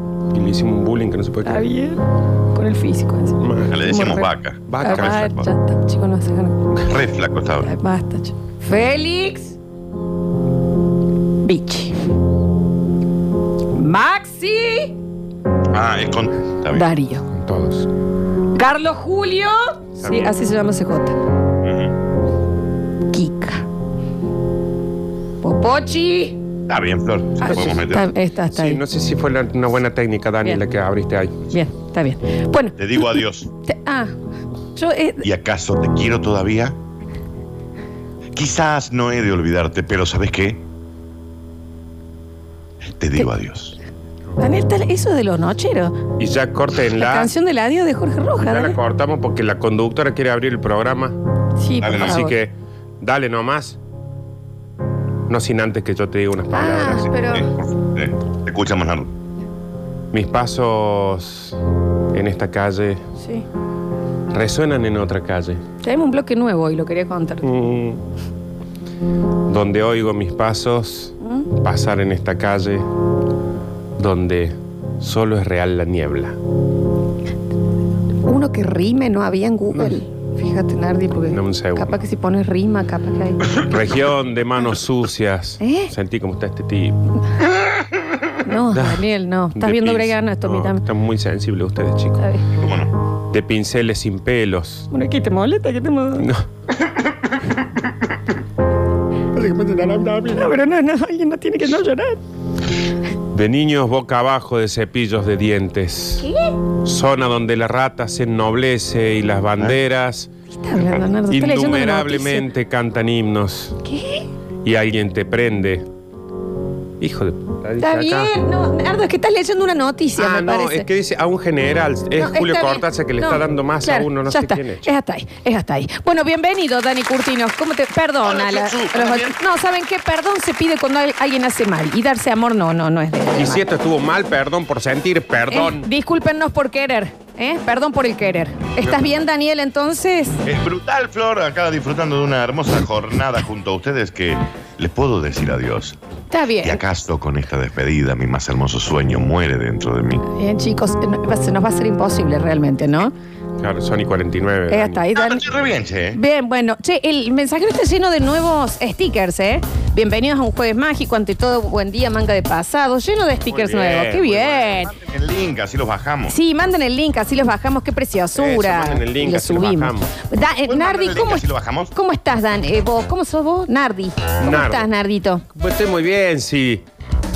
Y le hicimos un bullying que no se puede creer. Javier. Con el físico encima. Ya Mal. le decimos Como vaca. Vaca. Ah, basta, chicos, no se hagan- Re flaco estaba. Ay, Basta, chicos. Félix. Bichi. Maxi. Ah, es con. Está bien. Darío. Con todos. Carlos Julio. Sí, así se llama CJ. Ujú. Kika. Popochi. Está bien, Flor. Se Ah, lo podemos meter. está, está, está Sí, bien. no sé si fue la- una buena técnica, Dani, Bien. la que abriste ahí. Bien, está bien. Bueno, Te digo adiós. te- ah, yo eh, ¿Y acaso te quiero todavía? Quizás no he de olvidarte, pero ¿sabes qué? Te digo adiós. Daniel, tal- eso es de los nocheros. Y ya corten La la. canción del adiós de Jorge Rojas. Ya la Daniel. cortamos porque la conductora quiere abrir el programa. Sí, Dale, por no, Así favor. que, dale nomás. No sin antes que yo te diga unas palabras. Ah, pero Eh, por favor, eh, te escuchamos, Nardo. Mis pasos en esta calle sí. resuenan en otra calle. Tenemos un bloque nuevo y lo quería contar. Mm. Donde oigo mis pasos Mm. pasar en esta calle donde solo es real la niebla. Uno que rime no había en Google. Fíjate, Nardi, porque Dame un segundo. capaz que si pones rima, capaz que hay. Región de manos sucias. ¿Eh? Sentí como está este tipo. No, Daniel, no. Estás De viendo pin- Bregana, esto a mí No, también. Están muy sensibles ustedes, chicos. Está bien. ¿Cómo no? De pinceles sin pelos. Bueno, aquí te molesta, que te molesta. No. No, pero no, no, alguien no tiene que no llorar. De niños boca abajo de cepillos de dientes. Zona donde la rata se ennoblece y las banderas Está hablando, Nardo. Está ¿Eh? leyendo una noticia. innumerablemente cantan himnos. ¿Qué? Y alguien te prende. Hijo de... puta, dice Está acá. bien, no, Nardo, es que estás leyendo una noticia, me Ah, no, parece. es que dice a un general. Es No, Julio está bien. Cortázar que le No, está dando más claro, a uno, no ya sé está. quién es. Es hasta ahí, es hasta ahí. Bueno, bienvenido, Dani Curtinos. ¿Cómo te perdona? Hola, la- Flochu, los- ¿estás bien? no, ¿saben qué? Perdón se pide cuando al- alguien hace mal. Y darse amor, no, no, no es de. Y si esto estuvo mal, perdón por sentir, Eh, perdón. discúlpenos por querer, ¿eh? Perdón por el querer. ¿Estás bien, Daniel, entonces? Es brutal, Flor, acá disfrutando de una hermosa jornada junto a ustedes que les puedo decir adiós. Está bien. Y acaso con esta despedida mi más hermoso sueño muere dentro de mí. Bien, chicos, eh, no- va- se nos va a ser imposible realmente, ¿no? Claro, Sony 49. Es Dani. Eh. hasta ahí, Ah, pero Dani. estoy re bien, che. ¿eh? Bien, bueno, che, el mensajero está lleno de nuevos stickers, ¿eh? Bienvenidos a un jueves mágico, ante todo, buen día, manga de pasado, lleno de stickers bien, nuevos, qué muy bien. Manden el link, así los bajamos. Sí, manden el link, así los bajamos, qué preciosura. Eso, manden el link, y lo así lo subimos. bajamos. Da- eh, ¿Pueden mandar Nardi, el link, ¿cómo, así lo bajamos? ¿cómo estás, Dan? Eh, vos, ¿Cómo sos vos? Nardi. ¿Cómo Nardo. estás, Nardito? Pues estoy muy bien, sí.